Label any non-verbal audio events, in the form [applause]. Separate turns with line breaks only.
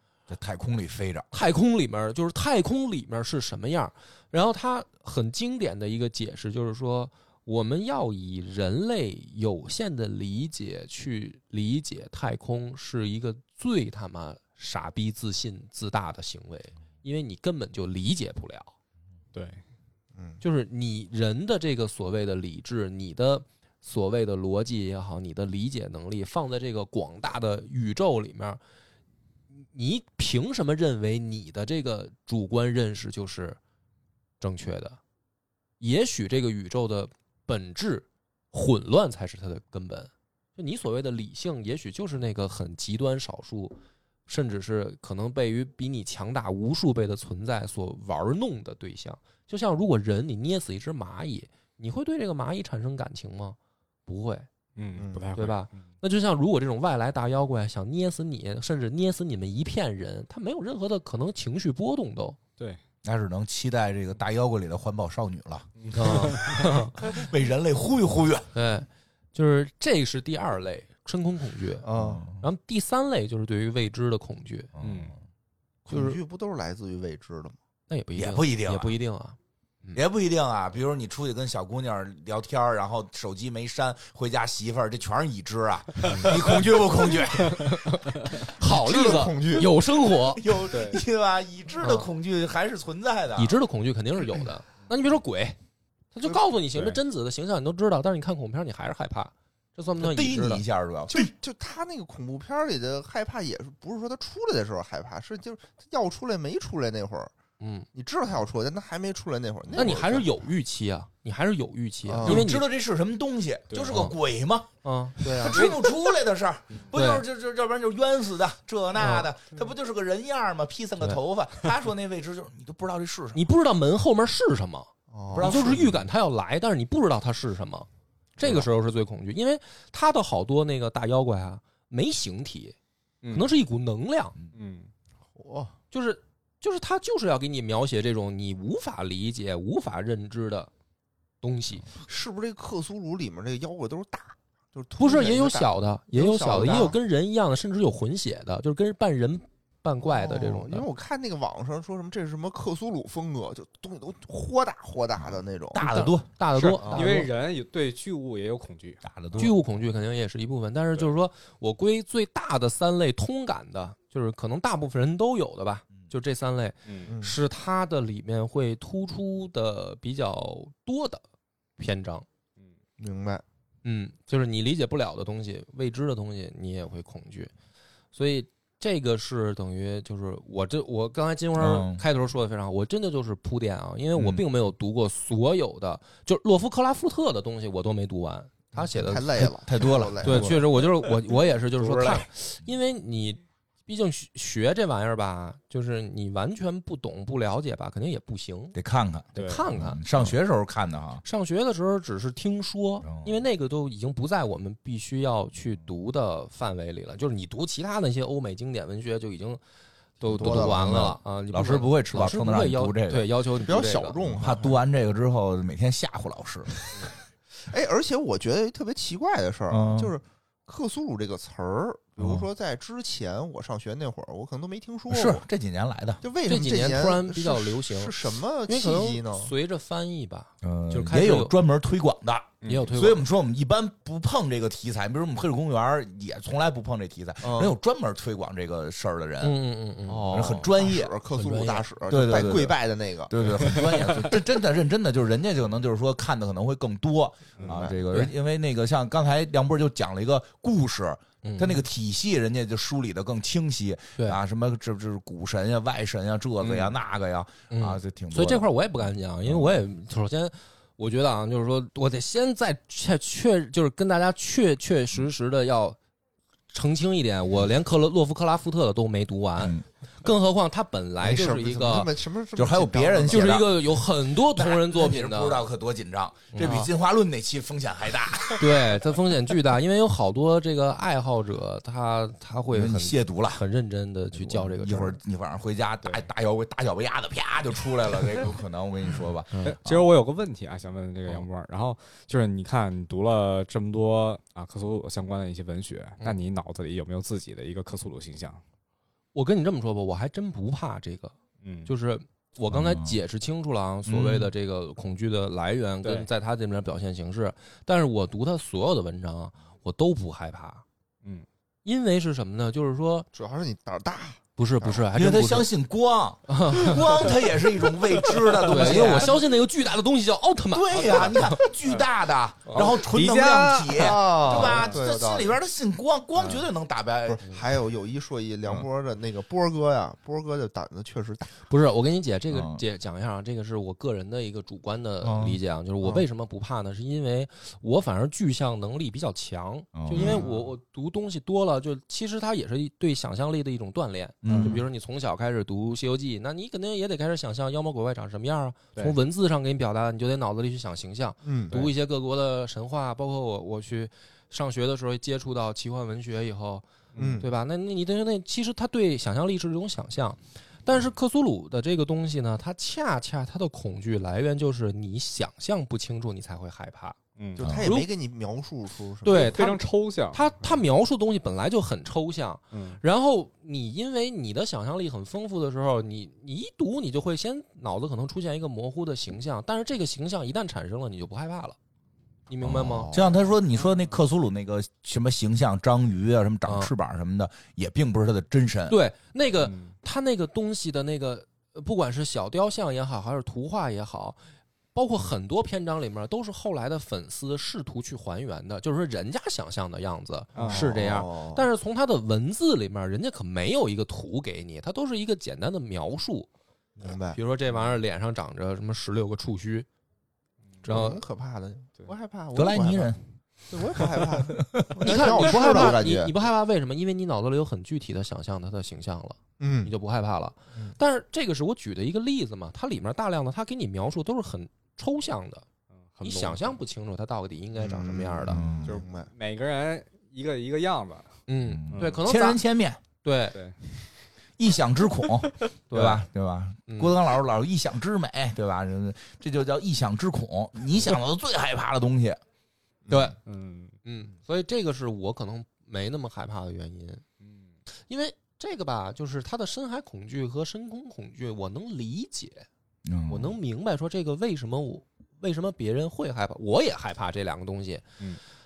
在太空里飞着，
太空里面就是太空里面是什么样儿。然后他很经典的一个解释就是说，我们要以人类有限的理解去理解太空，是一个最他妈傻逼、自信、自大的行为，因为你根本就理解不了。
对，
嗯，
就是你人的这个所谓的理智，你的所谓的逻辑也好，你的理解能力放在这个广大的宇宙里面，你凭什么认为你的这个主观认识就是正确的？也许这个宇宙的本质混乱才是它的根本。就你所谓的理性，也许就是那个很极端少数，甚至是可能被于比你强大无数倍的存在所玩弄的对象。就像如果人你捏死一只蚂蚁，你会对这个蚂蚁产生感情吗？不会。
嗯，
嗯
不太会
对吧？
嗯
[laughs] 那就像如果这种外来大妖怪想捏死你，甚至捏死你们一片人，他没有任何的可能情绪波动都。
对，
那只能期待这个大妖怪里的环保少女了，
啊，
为人类呼吁呼吁。
对，就是这是第二类深空恐惧，
啊，
然后第三类就是对于未知的恐惧，
嗯
就是
恐惧不都是来自于未知的吗？
那也不一定，
也不一定啊
也不一定啊。
也不一定啊，比如你出去跟小姑娘聊天儿，然后手机没删，回家媳妇儿，这全是已知
[laughs]
啊，你恐惧不恐惧？
好例
知道
子，
恐惧
有生活，
有
对
嗯
对吧？已知的恐惧还是存在的，
已知的恐惧肯定是有的。那你别说鬼，他就告诉你什么
对
贞子的形象你都知道，但是你看恐怖片你还是害怕，这算不算已
逮
知
你
的
一？下主要。
就就他那个恐怖片里的害怕，也是不是说他出来的时候害怕，是就是他要出来没出来那会儿，
嗯，
你知道他要出来，但他还没出来那会儿，
那你
会儿
还
就是
有预期啊，你还是有预期啊
啊，
因为
你
你
知道这是什么东西，
对
就是个
嗯
鬼嘛，
嗯，
对
他
啊，
出不出来的事
[laughs]
儿，不
对嗯
就是就就要不然就是冤死的这那的，他不就是个人样儿吗？披散个
对
头发，他说那位置就是你都不知道这
[laughs]
是什么，
你不知道门后面是什么，
不
不
知道
你就是
是
预感他要来，但是你不知道他是什么，这个时候是最恐惧，因为他的好多那个大妖怪啊，没形体，可
嗯
能是一股能量，
嗯
我
就是就是他就是要给你描写这种你无法理解、无法认知的东西，
是不是这个克苏鲁里面这个妖怪都是大，就是
不是
突然
也有
一个大
小的，也
有
有
小
小的，
的
也有跟人一样的，甚至有混血的，就是跟半人半怪的这
哦
种
因
的
为我看那个网上说什么这是什么克苏鲁风格，就东西都豁大豁大的那种，
大的多，大的
是
多，啊大
因
得
为
多
人有对巨物也有恐惧，
打的多
巨物恐惧肯定也是一部分，但是就是说我归最大的三类通感的，就是可能大部分人都有的吧，就这三类
嗯
嗯
是它的里面会突出的比较多的篇章。
嗯
明白？
嗯，就是你理解不了的东西、未知的东西，你也会恐惧。所以这个是等于就是我这我刚才金花
嗯
开头说的非常好，我真的就是铺垫啊，因为我
嗯
并没有读过所有的，就是洛夫克拉夫特的东西我都没读完，他写的
太累了，
太多了
太累
对，确实我就是我我也是就是
读
说
不
看，因为你毕竟学学这玩意儿吧，就是你完全不懂不了解吧，肯定也不行，
得看看，
对，
看看
嗯上学时候看的哈，
上学的时候只是听说
哦，
因为那个都已经不在我们必须要去读的范围里了。就是你读其他那些欧美经典文学就已经都都
多了
读完了啊。
嗯
你
老师不会吃
老
饱
师
撑
不
的让
会
你
要
读这个，
对要求你
比较
读这个
小。众
怕
哈。
读完这个之后每天吓唬老师。
哎，而且我觉得特别奇怪的事儿啊
嗯，
就是克苏鲁这个词儿，比如
嗯
说在之前我上学那会儿，我可能都没听说过。
是这几年来的，
就为什么
这几
年
年突然比
是
较流行
是什么
因为
契
可
机呢
能？随着翻译吧，
嗯
就是开始
也有
有
专门推广的。
嗯
也有推
所以我
广。
们说，我们一般不碰这个题材，比如我们黑水公园也从来不碰这题材，
嗯
人有专门推广这个事儿的人，
嗯嗯嗯嗯，
哦
人很专业
大使克苏鲁大使，
专业
就
对对
拜
对对
跪拜的那个，
对对，很专业，这真的认真的，就是 [laughs] 人家就可能就是说看的可能会更多啊。这个
对
因为那个像刚才梁波就讲了一个故事，
嗯
他那个体系人家就梳理的更清晰，
对
啊，什么这这是股神呀、外神呀、这个呀、那个呀
嗯
啊，这挺多的。
所以这块儿我也不敢讲，因为我也首先我觉得啊，就是说我得先在确确就是跟大家确确实实的要澄清一点，我连克罗洛夫克拉夫特的都没读完，
嗯
更何况他本来
没
就
事
是一
哎怎么这
个
么什么
就是还有别人
就是
么
一个有很多同人作品
那 [laughs]
的，
你不知道可多紧张，
嗯
这比进化论那期风险还大，
对，它风险巨大，因为有好多这个爱好者他他会
因为
很
你亵渎了。
很认真的去叫这个
哎一
词儿
会儿你晚上回家打
对
打摇滚打小白鸭子，啪就出来了，这个有可能。我跟你说吧，
哎其实我有个问题啊，想问这个杨波儿。然后就是，你看你读了这么多啊克苏鲁相关的一些文学，那你脑子里有没有自己的一个克苏鲁形象？
我跟你这么说吧，我还真不怕这个，
嗯，
就是我刚才
嗯
解释清楚了啊，所谓的这个恐惧的来源
对
跟在他这边表现形式。但是我读他所有的文章啊，我都不害怕，
嗯，
因为是什么呢？就是说，
主要是你胆儿大，
不是不是，还
因为
真
他
不是
相。信光，光它也是一种未知的东
对，
西。
因为 [laughs] 我相信那个巨大的东西叫奥特曼。
对
[laughs]
呀、你看巨大的，
哦
然后纯能量体，啊对吧？
啊对
这
有道
心
理
里边的信光，
嗯
光绝对能打败
不。是，还有有一说一，
嗯
梁波的那个波哥呀，波哥的胆子确实大。
不是，我跟你姐这个
嗯
姐讲一下啊，这个是我个人的一个主观的
嗯
理解啊，就是我为什么不怕呢？是因为我反而具象能力比较强，
哦
就因为我我读东西多了，就其实它也是一对想象力的一种锻炼。
嗯
就比如说你从小开始读《西游记》，那你肯定也得开始想象妖魔鬼怪长什么样啊。
对
从文字上给你表达，你就得脑子里去想形象。
嗯
对
读一些各国的神话，包括我我去上学的时候接触到奇幻文学以后，
嗯，
对吧？那那你等于那其实他对想象力是一种想象，但是克苏鲁的这个东西呢，它恰恰它的恐惧来源就是你想象不清楚，你才会害怕。
嗯，
啊
就他也没给你描述出什么。
对
非
他
常抽象。
他他描述东西本来就很抽象，
嗯
然后你因为你的想象力很丰富的时候，你你一读你就会先脑子可能出现一个模糊的形象，但是这个形象一旦产生了，你就不害怕了，你明白吗？
就像他说，你说那克苏鲁那个什么形象，章鱼啊，什么
嗯
长翅膀什么的，也并不是他的真身。
对，那个
嗯
他那个东西的那个，呃不管是小雕像也好，还是图画也好，包括很多篇章里面都是后来的粉丝试图去还原的，就是说人家想象的样子
啊
是这样，
哦
但是从他的文字里面，人家可没有一个图给你，它都是一个简单的描述，
明白
比，如说这玩意儿脸上长着什么十六个触须，然
有
后
什么可怕的
对，
我害怕，我
德莱尼人，
对我也不害怕，
你
我也挺
看
好
你不
说
害
的，我
怕，
感
你
觉
你，不害怕为什么？因为你脑子里有很具体的想象它的形象了，你
[laughs] 嗯，
就不害怕了
嗯。
但是这个是我举的一个例子嘛，它里面大量的它给你描述都是很抽象的，
嗯很
你
笼
想象
统
不清楚它到底应该长什么样的。
嗯
就是
明白，
每个人一个一个样子，
嗯，
嗯
对，可能
千
咱
人千面，
对
对，
异想之恐，对吧？对吧？
嗯
郭德纲老师老是异想之美，对吧？这这就叫异想之恐，你想到的最害怕的东西，
对，
嗯
嗯，所以这个是我可能没那么害怕的原因。
嗯
因为这个吧，就是他的深海恐惧和深空恐惧，我能理解，
嗯
我能明白说这个为什么我为什么别人会害怕，我也害怕这两个东西。
嗯，